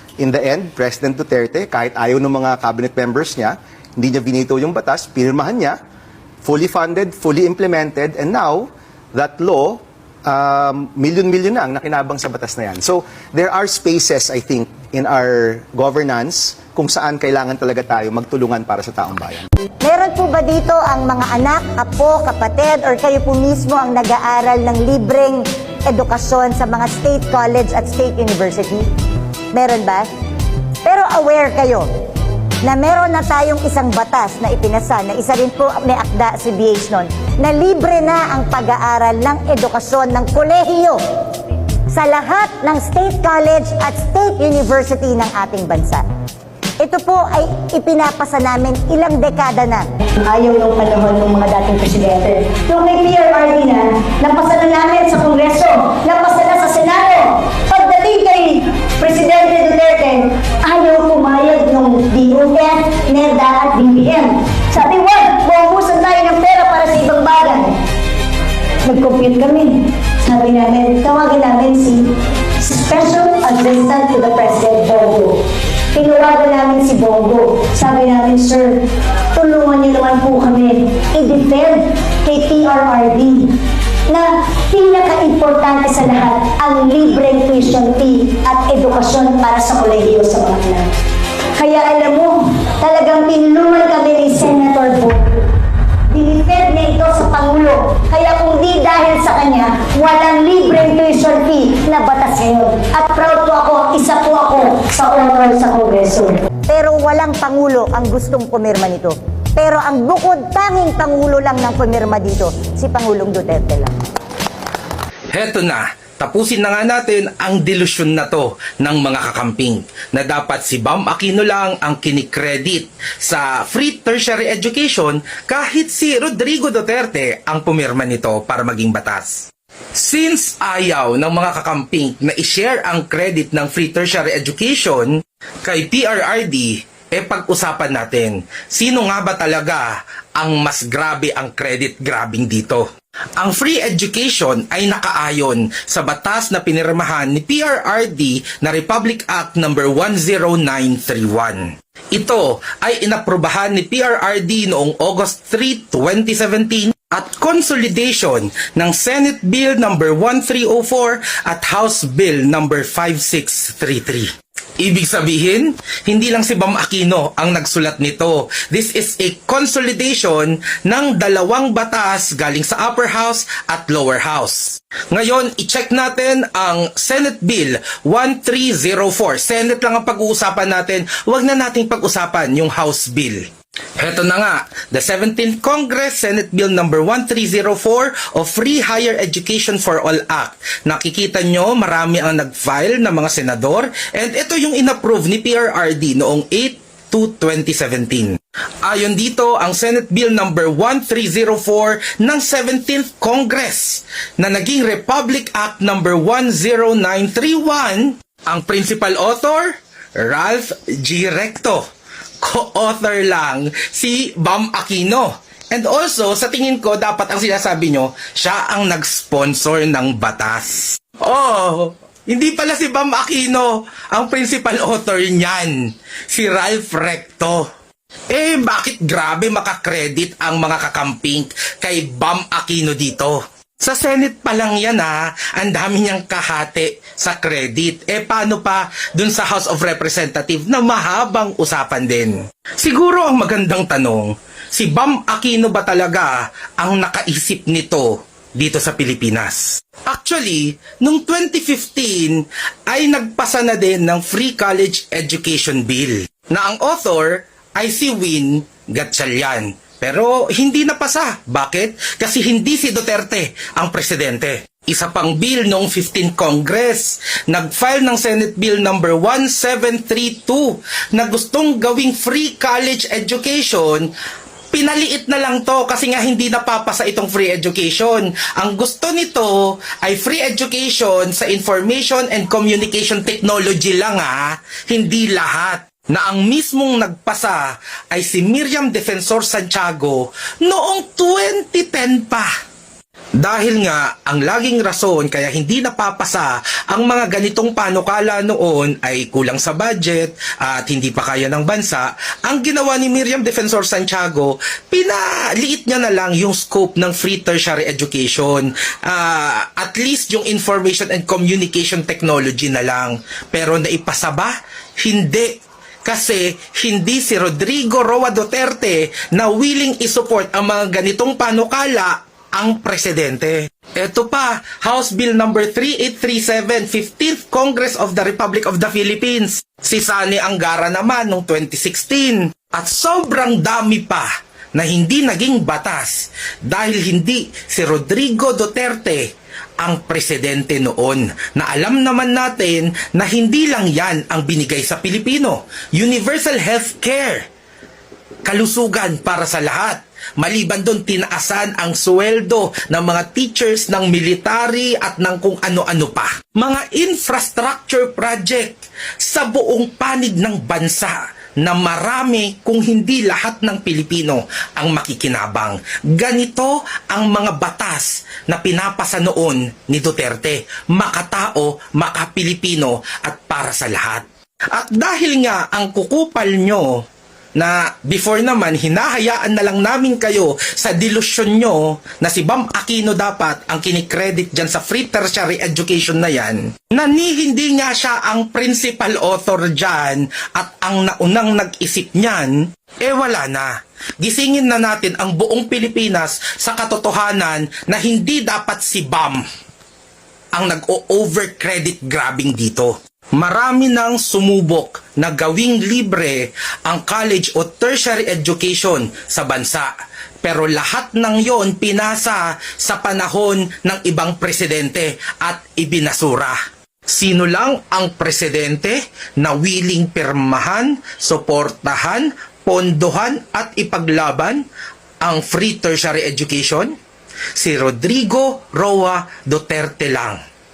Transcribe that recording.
in the end, President Duterte, kahit ayaw ng mga cabinet members niya, hindi niya binito yung batas, pinirmahan niya, fully funded, fully implemented, and now, that law, um, million-million na ang nakinabang sa batas na yan. So, there are spaces, I think, in our governance kung saan kailangan talaga tayo magtulungan para sa taong bayan. Meron po ba dito ang mga anak, apo, kapatid, or kayo po mismo ang nag-aaral ng libreng edukasyon sa mga state college at state university? Meron ba? Pero aware kayo na meron na tayong isang batas na ipinasa, na isa rin po may akda si BH nun, na libre na ang pag-aaral ng edukasyon ng kolehiyo sa lahat ng state college at state university ng ating bansa. Ito po ay ipinapasa namin ilang dekada na. Ayaw ng panahon ng mga dating presidente. Yung may PRRD na, napasa na namin sa Kongreso, napasa na sa Senado. Pagdating kay Presidente Duterte, ayaw pumayag ng DOF, NEDA at BBM. Sabi, wag, maubusan tayo ng pera para sa ibang bagay. Nag-compute kami. Sabi namin, tawagin namin si Special Assistant to the President, Bongo. Tinawagan namin si Bongo. Sabi namin, Sir, tulungan niyo naman po kami i-defend kay PRRD na pinaka-importante sa lahat ang libreng tuition fee at edukasyon para sa kolehiyo sa mga anak. Kaya alam mo, talagang tinulungan dahil sa kanya, walang libreng tuition fee na batas ngayon. At proud po ako, isa po ako sa honor sa Kongreso. Pero walang pangulo ang gustong pumirma nito. Pero ang bukod tanging pangulo lang ng pumirma dito, si Pangulong Duterte lang. Heto na, tapusin na nga natin ang delusyon na to ng mga kakamping na dapat si Bam Aquino lang ang kinikredit sa free tertiary education kahit si Rodrigo Duterte ang pumirma nito para maging batas. Since ayaw ng mga kakamping na i-share ang credit ng free tertiary education kay PRRD, e pag-usapan natin, sino nga ba talaga ang mas grabe ang credit grabbing dito? Ang free education ay nakaayon sa batas na pinirmahan ni PRRD na Republic Act No. 10931. Ito ay inaprubahan ni PRRD noong August 3, 2017 at consolidation ng Senate Bill No. 1304 at House Bill No. 5633. Ibig sabihin, hindi lang si Bam Aquino ang nagsulat nito. This is a consolidation ng dalawang batas galing sa upper house at lower house. Ngayon, i-check natin ang Senate Bill 1304. Senate lang ang pag-uusapan natin. Huwag na nating pag-usapan yung House Bill. Heto na nga, the 17th Congress Senate Bill number 1304 of Free Higher Education for All Act. Nakikita nyo, marami ang nag-file ng mga senador and ito yung inapprove ni PRRD noong 8 to 2017. Ayon dito, ang Senate Bill number 1304 ng 17th Congress na naging Republic Act number 10931, ang principal author, Ralph G. Recto co-author lang si Bam Aquino. And also, sa tingin ko, dapat ang sinasabi nyo, siya ang nag-sponsor ng batas. Oh, hindi pala si Bam Aquino ang principal author niyan. Si Ralph Recto. Eh, bakit grabe makakredit ang mga kakamping kay Bam Aquino dito? Sa Senate pa lang yan ha, ang dami niyang kahati sa credit. Eh paano pa dun sa House of Representative na mahabang usapan din? Siguro ang magandang tanong, si Bam Aquino ba talaga ang nakaisip nito dito sa Pilipinas? Actually, nung 2015 ay nagpasa na din ng Free College Education Bill na ang author ay si Win Gatchalian. Pero hindi napasa. Bakit? Kasi hindi si Duterte ang presidente. Isa pang bill noong 15 Congress, nag-file ng Senate Bill number 1732 na gustong gawing free college education pinaliit na lang to kasi nga hindi napapasa itong free education. Ang gusto nito ay free education sa information and communication technology lang ha, hindi lahat na ang mismong nagpasa ay si Miriam Defensor Santiago noong 2010 pa. Dahil nga, ang laging rason kaya hindi napapasa ang mga ganitong panukala noon ay kulang sa budget at hindi pa kaya ng bansa, ang ginawa ni Miriam Defensor Santiago, pinaliit niya na lang yung scope ng free tertiary education. Ah, at least yung information and communication technology na lang. Pero naipasa ba? Hindi kasi hindi si Rodrigo Roa Duterte na willing isupport ang mga ganitong panukala ang presidente. Ito pa, House Bill number 3837, 15th Congress of the Republic of the Philippines. Si Sani Angara naman noong 2016. At sobrang dami pa na hindi naging batas dahil hindi si Rodrigo Duterte ang presidente noon na alam naman natin na hindi lang yan ang binigay sa Pilipino. Universal health care kalusugan para sa lahat. Maliban doon, tinaasan ang sweldo ng mga teachers ng military at ng kung ano-ano pa. Mga infrastructure project sa buong panig ng bansa na marami kung hindi lahat ng Pilipino ang makikinabang. Ganito ang mga batas na pinapasa noon ni Duterte. Makatao, makapilipino at para sa lahat. At dahil nga ang kukupal nyo na before naman hinahayaan na lang namin kayo sa delusyon nyo na si Bam Aquino dapat ang kinikredit dyan sa free tertiary education na yan na ni hindi nga siya ang principal author dyan at ang naunang nag-isip niyan eh wala na. Gisingin na natin ang buong Pilipinas sa katotohanan na hindi dapat si Bam ang nag-o-overcredit grabbing dito. Marami nang sumubok na gawing libre ang college o tertiary education sa bansa. Pero lahat ng yon pinasa sa panahon ng ibang presidente at ibinasura. Sino lang ang presidente na willing pirmahan, suportahan, pondohan at ipaglaban ang free tertiary education? Si Rodrigo Roa Duterte lang